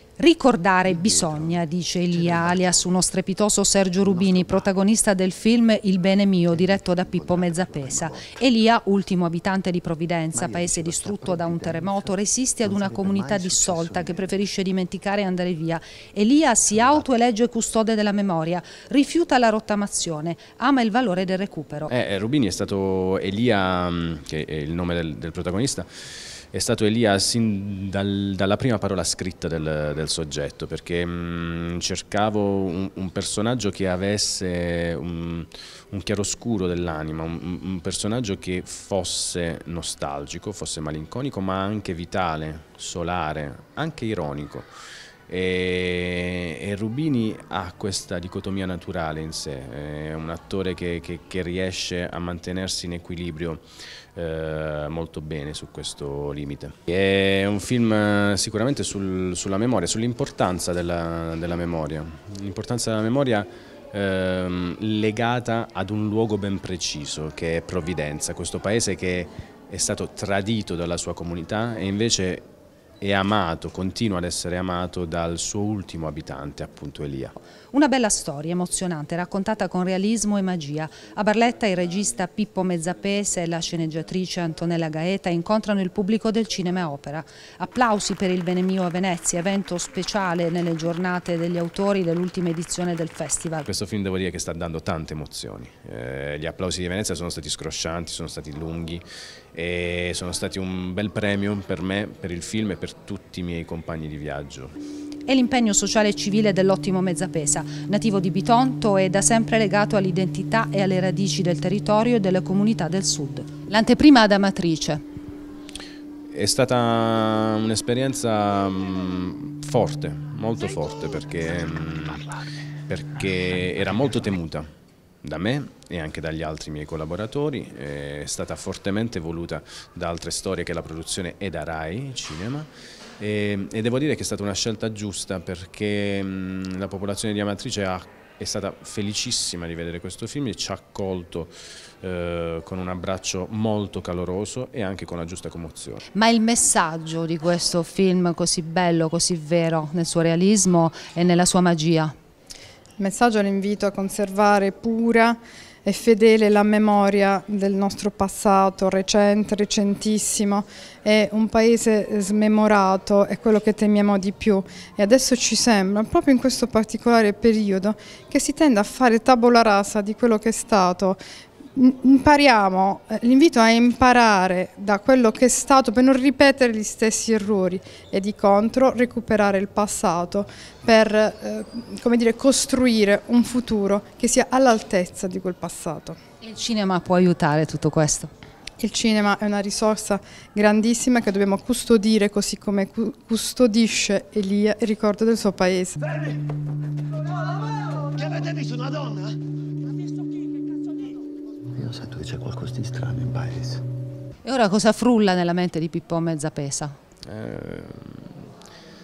Ricordare bisogna, dice Elia, alias uno strepitoso Sergio Rubini, protagonista del film Il bene mio, diretto da Pippo Mezzapesa. Elia, ultimo abitante di Provvidenza, paese distrutto da un terremoto, resiste ad una comunità dissolta che preferisce dimenticare e andare via. Elia si autoelegge custode della memoria, rifiuta la rottamazione, ama il valore del recupero. Eh, Rubini è stato Elia, che è il nome del, del protagonista, è stato Elia sin dal, dalla prima parola scritta del, del soggetto, perché mh, cercavo un, un, personaggio che avesse un, un chiaroscuro dell'anima, un, un, personaggio che fosse nostalgico, fosse malinconico, ma anche vitale, solare, anche ironico. E, e, Rubini ha questa dicotomia naturale in sé, è un attore che, che, che riesce a mantenersi in equilibrio eh, molto bene su questo limite. È un film eh, sicuramente sul, sulla memoria, sull'importanza della, della, memoria, l'importanza della memoria ehm, legata ad un luogo ben preciso che è Provvidenza, questo paese che è stato tradito dalla sua comunità e invece è amato, continua ad essere amato dal suo ultimo abitante, appunto Elia. Una bella storia emozionante, raccontata con realismo e magia. A Barletta il regista Pippo Mezzapese e la sceneggiatrice Antonella Gaeta incontrano il pubblico del cinema opera. Applausi per il Bene Mio a Venezia, evento speciale nelle giornate degli autori dell'ultima edizione del festival. Questo film devo dire che sta dando tante emozioni. Eh, gli applausi di Venezia sono stati scroscianti, sono stati lunghi e sono stati un bel premio per me, per il film e per tutti i miei compagni di viaggio. È l'impegno sociale e civile dell'ottimo Mezzapesa, nativo di Bitonto e da sempre legato all'identità e alle radici del territorio e delle comunità del sud. L'anteprima ad Amatrice. È stata un'esperienza mm, forte, molto forte, perché, mm, perché era molto temuta da me e anche dagli altri miei collaboratori, è stata fortemente voluta da altre storie che la produzione è da RAI Cinema e, e devo dire che è stata una scelta giusta perché mh, la popolazione di Amatrice ha, è stata felicissima di vedere questo film e ci ha accolto eh, con un abbraccio molto caloroso e anche con la giusta commozione. Ma il messaggio di questo film così bello, così vero nel suo realismo e nella sua magia? Il messaggio è l'invito a conservare pura e fedele la memoria del nostro passato recente, recentissimo, è un paese smemorato, è quello che temiamo di più. E adesso ci sembra, proprio in questo particolare periodo, che si tenda a fare tabula rasa di quello che è stato, impariamo, eh, l'invito a imparare da quello che è stato per non ripetere gli stessi errori e di contro recuperare il passato per eh, come dire, costruire un futuro che sia all'altezza di quel passato. Il cinema può aiutare tutto questo? Il cinema è una risorsa grandissima che dobbiamo custodire così come custodisce Elia il ricordo del suo paese. Fermi! Che avete visto una donna? Sento che c'è qualcosa di strano in paese. E ora cosa frulla nella mente di Pippo Mezzapesa? Eh,